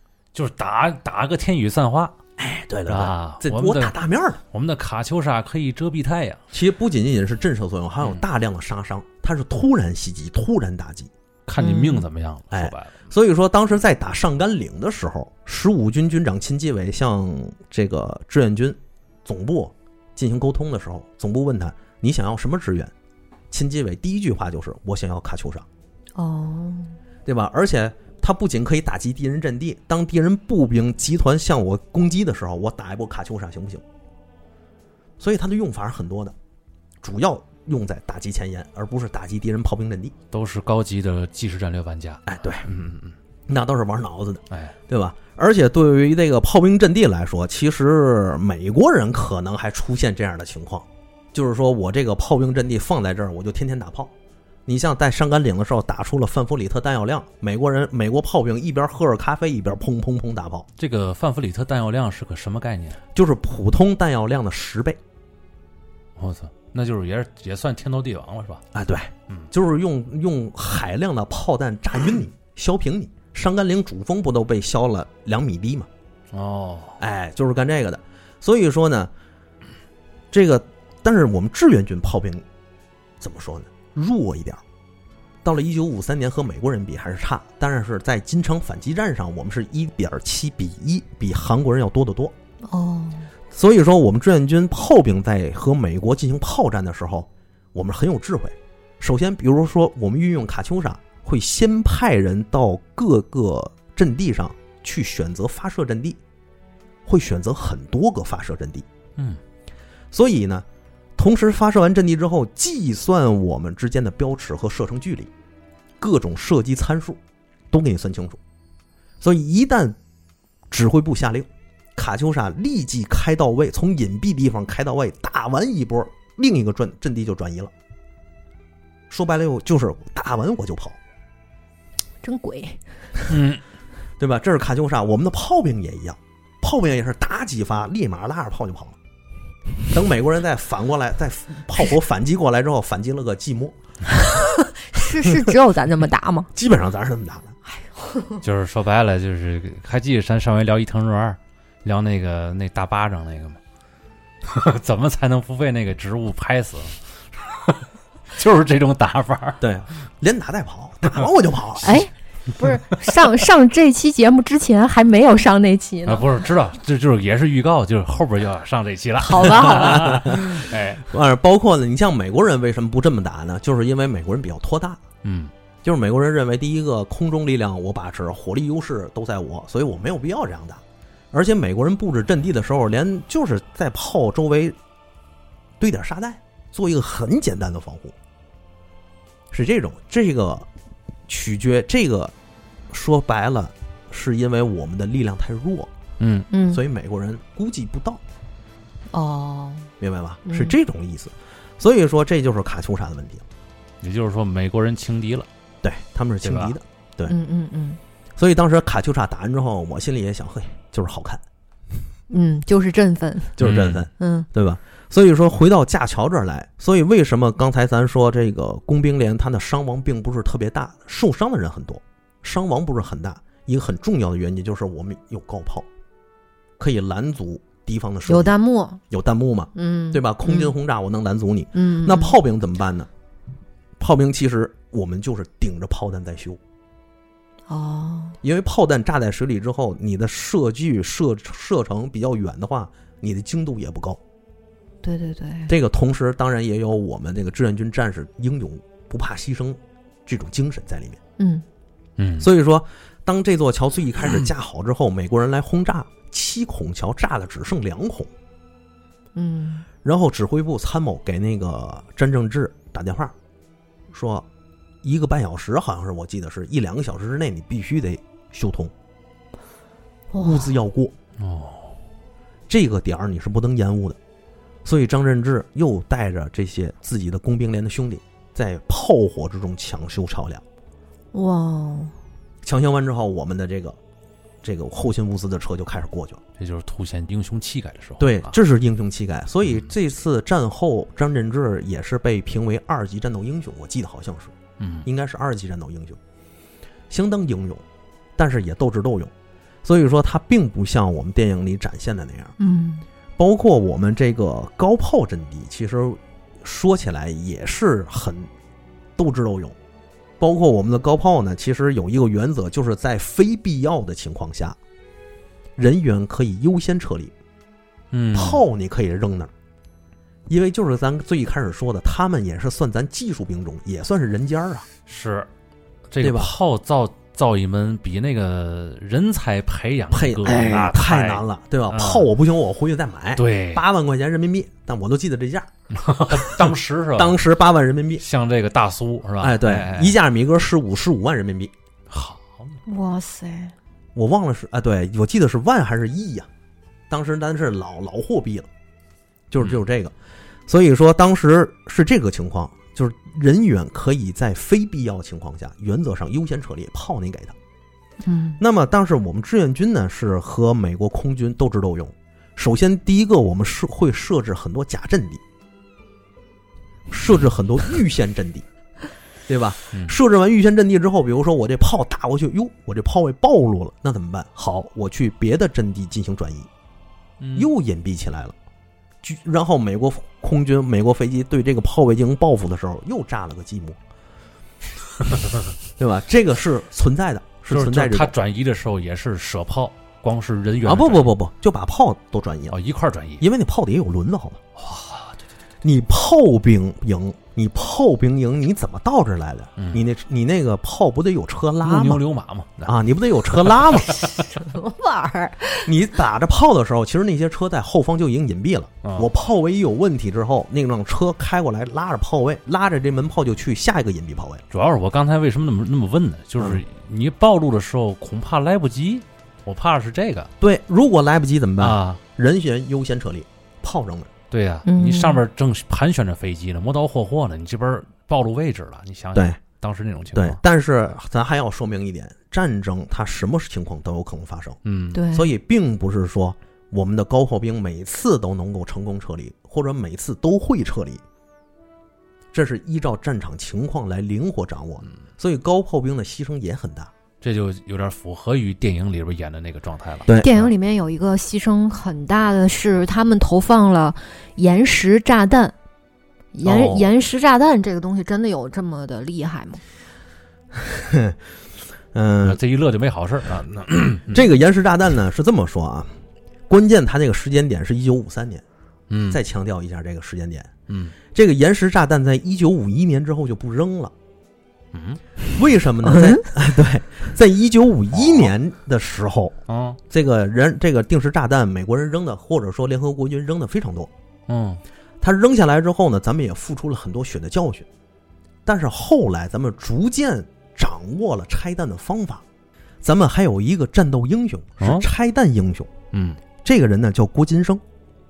就是打打个天雨散花，哎，对是对对，吧？这我我们打的大面儿了。我们的卡秋莎可以遮蔽太阳，其实不仅仅是震慑作用，还有嗯大量的杀伤，它是突然袭击、突然打击。看你命怎么样了。嗯说白了，所以说，当时在打上甘岭的时候，十五军军长秦基伟向这个志愿军总部进行沟通的时候，总部问他：“你想要什么支援？”秦基伟第一句话就是：“我想要卡秋莎，哦，对吧？”而且他不仅可以打击敌人阵地，当敌人步兵集团向我攻击的时候，我打一波卡秋莎行不行？所以他的用法是很多的，主要用在打击前沿，而不是打击敌人炮兵阵地。都是高级的即时战略玩家。哎，对，嗯嗯嗯，那都是玩脑子的。哎，对吧？而且对于这个炮兵阵地来说，其实美国人可能还出现这样的情况，就是说我这个炮兵阵地放在这儿，我就天天打炮。你像在上甘岭的时候，打出了范弗里特弹药量，美国人美国炮兵一边喝着咖啡一边砰砰砰打炮，这个范弗里特弹药量是个什么概念？就是普通弹药量的十倍。我操，那就是也是也算天头地王了，是吧？啊，对，嗯就是用用海量的炮弹炸晕你、削平你。上甘岭主峰不都被削了两米低吗？哦，哎，就是干这个的。所以说呢，这个但是我们志愿军炮兵怎么说呢？弱一点儿。到了一九五三年和美国人比还是差，但是在金城反击战上，我们是一点七比一，比韩国人要多得多。哦，所以说，我们志愿军炮兵在和美国进行炮战的时候，我们很有智慧。首先，比如说我们运用卡秋莎，会先派人到各个阵地上去选择发射阵地，会选择很多个发射阵地。嗯，所以呢，同时发射完阵地之后，计算我们之间的标尺和射程距离，各种射击参数都给你算清楚。所以一旦指挥部下令，卡秋莎立即开到位，从隐蔽地方开到位，打完一波，另一个阵阵地就转移了。说白了，又就是打完我就跑，真鬼，嗯，对吧？这是卡秋莎，我们的炮兵也一样，炮兵也是打几发，立马拉着炮就跑了。等美国人再反过来，再炮火反击过来之后，反击了个寂寞，是是只有咱这么打吗？基本上咱是这么打的。 就是说白了，就是还记得咱上回聊伊藤润二，聊那个那大巴掌那个吗？ 怎么才能不被那个植物拍死？ 就是这种打法儿。对，连打带跑，打完我就跑。哎，不是上上这期节目之前还没有上那期啊，呢，不是知道，这就是也是预告，就是后边就要上这期了。好吧好吧， 哎，呃，包括呢，你像美国人为什么不这么打呢？就是因为美国人比较拖大，嗯，就是美国人认为第一个空中力量我把持，火力优势都在我，所以我没有必要这样打。而且美国人布置阵地的时候，连就是在炮周围堆点沙袋，做一个很简单的防护，是这种。这个取决这个说白了，是因为我们的力量太弱，嗯，嗯，所以美国人估计不到。哦，明白吧？嗯是这种意思。所以说，这就是卡秋莎的问题了。也就是说美国人轻敌了。对，他们是轻对敌的。对嗯嗯嗯所以当时卡秋莎打完之后，我心里也想，嘿，就是好看，嗯，就是振奋，就是振奋，嗯对吧？所以说，回到架桥这儿来，所以为什么刚才咱说这个工兵连他的伤亡并不是特别大，受伤的人很多，伤亡不是很大。一个很重要的原因就是我们有高炮，可以拦阻敌方的射击有弹幕，有弹幕嘛，嗯，对吧？空军嗯轰炸我能拦阻你，嗯，那嗯炮兵怎么办呢？炮兵其实我们就是顶着炮弹在修，哦，因为炮弹炸在水里之后，你的射距射射程比较远的话，你的精度也不高。对对对，这个同时当然也有我们这个志愿军战士英勇不怕牺牲这种精神在里面。嗯嗯，所以说，当这座桥最一开始架好之后，美国人来轰炸，七孔桥炸的只剩两孔，嗯然后指挥部参谋给那个詹正治打电话，说一个半小时，好像是我记得是一两个小时之内，你必须得修通，哇物资要过，哦，这个点儿你是不能延误的。所以张振志又带着这些自己的工兵连的兄弟，在炮火之中抢修桥梁。哇哦，抢修完之后，我们的这个这个后勤物资的车就开始过去了。这就是凸显英雄气概的时候。对啊，这是英雄气概。所以这次战后，张振志也是被评为二级战斗英雄，我记得好像是。嗯，应该是二级战斗英雄，相当英勇，但是也斗智斗勇。所以说它并不像我们电影里展现的那样。嗯包括我们这个高炮阵地，其实说起来也是很斗智斗勇。包括我们的高炮呢，其实有一个原则，就是在非必要的情况下，人员可以优先撤离，嗯，炮你可以扔那儿。因为就是咱最一开始说的，他们也是算咱技术兵种，也算是人尖儿啊。是这对个吧炮造造诣们比那个人才培养配个哎那太难了，对吧？嗯炮我不行，我回去再买，对，八万块钱人民币，但我都记得这价，当时是吧？当时八万人民币。像这个大苏是吧？哎，对，一架米格十五十五万人民币，好哇塞，我忘了是啊，对我记得是万还是亿呀、当时咱是老老货币了，就是嗯就是这个，所以说当时是这个情况，就是人员可以在非必要情况下，原则上优先撤离，炮你给他。嗯那么当时我们志愿军呢是和美国空军斗智斗勇，首先第一个我们是会设置很多假阵地，设置很多预先阵地。对吧？嗯设置完预先阵地之后，比如说我这炮打过去，哟，我这炮位暴露了，那怎么办？好，我去别的阵地进行转移，嗯又隐蔽起来了。就然后美国空军、美国飞机对这个炮位进行报复的时候，又炸了个寂寞， 对吧？这个是存在的，是就是存在就是着他转移的时候也是舍炮，光是人员啊！的不转移不不不，就把炮都转移了，哦一块儿转移，因为你炮底下有轮子，好吗？哇，你炮兵营，你炮兵营，你怎么到这儿来的？嗯你那你那个炮不得有车木拉牛吗？流马嘛啊，你不得有车拉吗？ 什么玩意儿？你打着炮的时候，其实那些车在后方就已经隐蔽了。啊我炮位一有问题之后，那辆车开过来，拉着炮位，拉着这门炮就去下一个隐蔽炮位了。主要是我刚才为什么那么那么问呢？就是嗯你暴露的时候恐怕来不及，我怕的是这个对，如果来不及怎么办？啊。人员优先撤离，炮扔了。对呀、嗯你上面正盘旋着飞机呢，磨刀霍霍呢，你这边暴露位置了，你想想对当时那种情对况，，但是咱还要说明一点，战争它什么情况都有可能发生。嗯，对，所以并不是说我们的高炮兵每次都能够成功撤离，或者每次都会撤离。这是依照战场情况来灵活掌嗯握的，所以高炮兵的牺牲也很 大。这就有点符合于电影里边演的那个状态了。对电影里面有一个牺牲很大的是，他们投放了岩石炸弹。岩、哦岩石炸弹这个东西真的有这么的厉害吗？嗯，这一乐就没好事儿啊。 那这个延时炸弹呢是这么说啊，关键它这个时间点是一九五三年，嗯，再强调一下这个时间点。嗯这个延时炸弹在一九五一年之后就不扔了，嗯为什么呢？在、 对，在一九五一年的时候，哦这个人这个定时炸弹，美国人扔的，或者说联合国军扔的非常多。嗯他扔下来之后呢，咱们也付出了很多血的教训。但是后来咱们逐渐掌握了拆弹的方法，咱们还有一个战斗英雄是哦拆弹英雄，嗯这个人呢叫郭金生，